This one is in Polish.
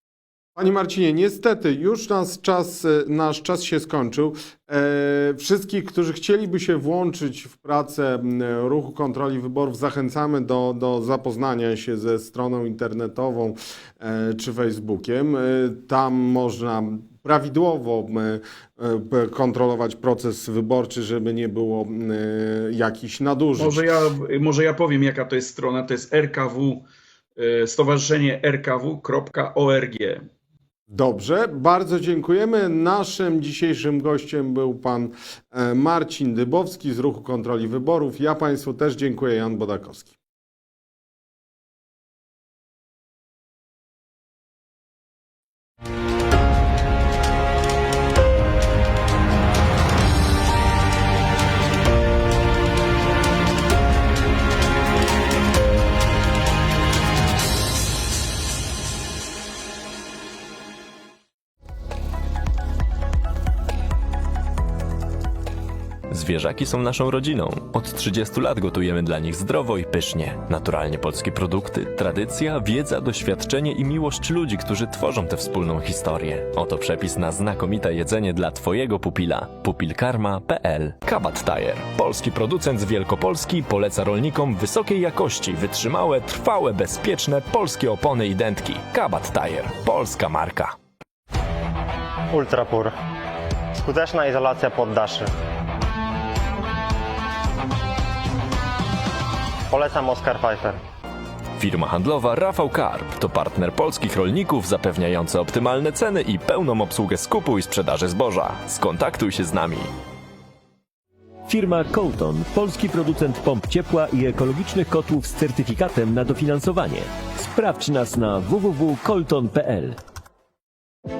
Panie Marcinie, niestety już nas czas, e, nasz czas się skończył. E, wszystkich, którzy chcieliby się włączyć w pracę ruchu kontroli wyborów, zachęcamy do, do zapoznania się ze stroną internetową e, czy Facebookiem. E, tam można prawidłowo e, p- kontrolować proces wyborczy, żeby nie było e, jakichś nadużyć. Może ja, może ja powiem, jaka to jest strona. To jest RKW, Stowarzyszenie rkw.org. Dobrze, bardzo dziękujemy. Naszym dzisiejszym gościem był pan e, Marcin Dybowski z Ruchu Kontroli Wyborów. Ja Państwu też dziękuję, Jan Bodakowski. Zwierzaki są naszą rodziną. Od 30 lat gotujemy dla nich zdrowo i pysznie. Naturalnie polskie produkty, tradycja, wiedza, doświadczenie i miłość ludzi, którzy tworzą tę wspólną historię. Oto przepis na znakomite jedzenie dla Twojego pupila. Pupilkarma.pl Kabat Tire. Polski producent z Wielkopolski poleca rolnikom wysokiej jakości, wytrzymałe, trwałe, bezpieczne polskie opony i dętki. Kabat Tire. Polska marka. Ultrapur. Skuteczna izolacja poddaszy. Polecam Oscar Pfeiffer. Firma handlowa Rafał Karp to partner polskich rolników zapewniający optymalne ceny i pełną obsługę skupu i sprzedaży zboża. Skontaktuj się z nami. Firma Colton, polski producent pomp ciepła i ekologicznych kotłów z certyfikatem na dofinansowanie. Sprawdź nas na www.colton.pl.